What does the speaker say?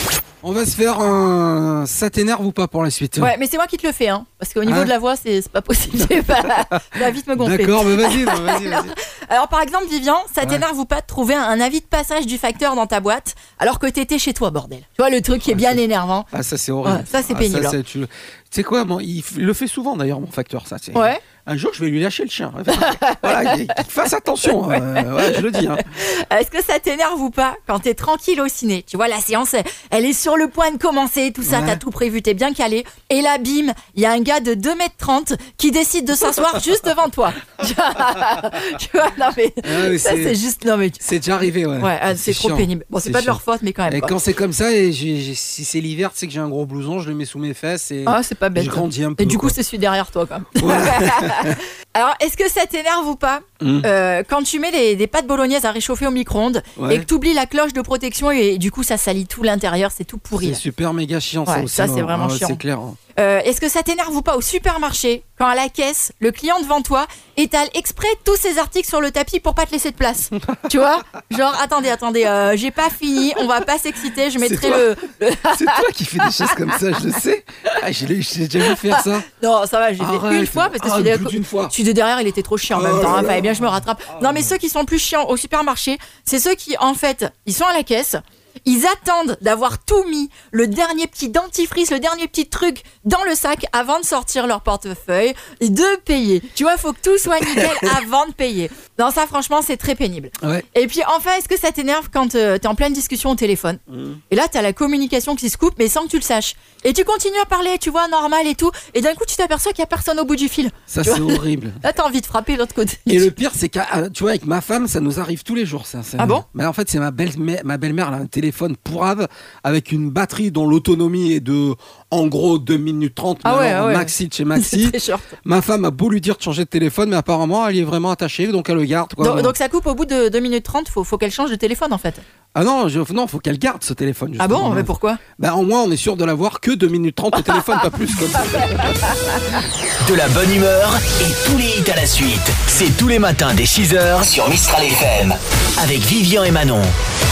On va se faire un. Ça t'énerve ou pas pour la suite Ouais, mais c'est moi qui te le fais, hein. Parce qu'au niveau Ah. de la voix, c'est c'est pas possible. Tu vas vite me gonfler. D'accord, mais vas-y, bah, vas-y, vas-y. Alors, par exemple, Vivian, ça Ouais. t'énerve ou pas de trouver un avis de passage du facteur dans ta boîte alors que t'étais chez toi, bordel Tu vois, le truc qui est bien énervant. Ah, ça, c'est horrible. Ouais, ça, c'est Ah, pénible. hein. tu tu sais quoi, moi, il f- le fait souvent d'ailleurs, mon facteur, ça. c'est- Ouais. Un jour, je vais lui lâcher le chien. voilà, qu'il- qu'il fasse attention. euh, ouais, je le dis. hein. Est-ce que ça t'énerve ou pas quand t'es tranquille au ciné Tu vois, la séance, elle est sur le point de commencer, tout ça, Ouais. t'as tout prévu, t'es bien calé. Et là, bim, il y a un gars de 2m30 qui décide de s'asseoir juste devant toi. tu vois, non mais. Ah, mais ça, c'est- c'est juste. Non mais. C'est déjà arrivé, ouais. Ouais, ah, c'est trop chiant. pénible. Bon, c'est C'est pas de leur chiant. faute, mais quand même. Et quoi. quand c'est comme ça, et j'ai- j'ai- si c'est l'hiver, tu sais que j'ai un gros blouson, je le mets sous mes fesses et Ah, c'est pas bête. je grandis un peu. Et du coup, quoi. c'est celui derrière toi, quand même. Voilà. Alors, est-ce que ça t'énerve ou pas Mm. euh, Quand tu mets les- des pâtes bolognaises à réchauffer au micro-ondes Ouais. et que t'oublies la cloche de protection et, du coup, ça salit tout l'intérieur, c'est tout C'est pourri. hein. super méga chiant, ça Ouais, aussi. ça, c'est non. vraiment Ah ouais, chiant. C'est clair. hein. Euh, est-ce que ça t'énerve ou pas au supermarché quand à la caisse, le client devant toi étale exprès tous ses articles sur le tapis pour pas te laisser de place Tu vois Genre, attendez, attendez, euh, j'ai pas fini, on va pas s'exciter, C'est je mettrai toi. le. C'est toi qui fais des choses comme ça, je le sais. Ah, je l'ai- je l'ai déjà vu faire ça. Non, ça va, j'ai fait une Arrête. fois parce que Ah, celui plus d'une fois. Celui de derrière, il était trop chiant en Oh même temps. là hein, là. fallait bien que je me rattrape. non, mais ceux qui sont le plus chiants au supermarché, c'est ceux qui, en fait, ils sont à la caisse. Ils attendent d'avoir tout mis, le dernier petit dentifrice, le dernier petit truc dans le sac avant de sortir leur portefeuille et de payer. Tu vois, faut que tout soit nickel avant de payer. Non, ça, franchement, c'est très pénible. Ouais. Et puis enfin, est-ce que ça t'énerve quand euh, t'es en pleine discussion au téléphone Et là, t'as la communication qui se coupe, mais sans que tu le saches. Et tu continues à parler, tu vois, normal et tout. Et d'un coup, tu t'aperçois qu'il y a personne au bout du fil. Ça, Tu c'est horrible. Là, t'as envie de frapper l'autre côté. Et le pire, c'est que tu vois, avec ma femme, ça nous arrive tous les jours, ça. ça- Ah bon Mais en fait, c'est ma belle-mère, ma belle-mère, elle a un téléphone pourrave avec une batterie dont l'autonomie est de, en gros, 2 minutes 30 Ah ouais, maintenant, ah ouais. maxi de chez C'est maxi. très short. ma femme a beau lui dire de changer de téléphone, mais apparemment, elle y est vraiment attachée, donc elle le garde. Quoi. Donc, donc ça coupe au bout de 2 minutes 30, faut, faut qu'elle change de téléphone en fait. Ah non, je, non, faut qu'elle garde ce téléphone. Ah justement. bon Mais pourquoi Bah, au moins, on est sûr de l'avoir que 2 minutes 30 au téléphone, pas plus. Comme ça. De la bonne humeur et tous les hits à la suite. C'est tous les matins dès 6h sur Mistral FM. Avec Vivian et Manon.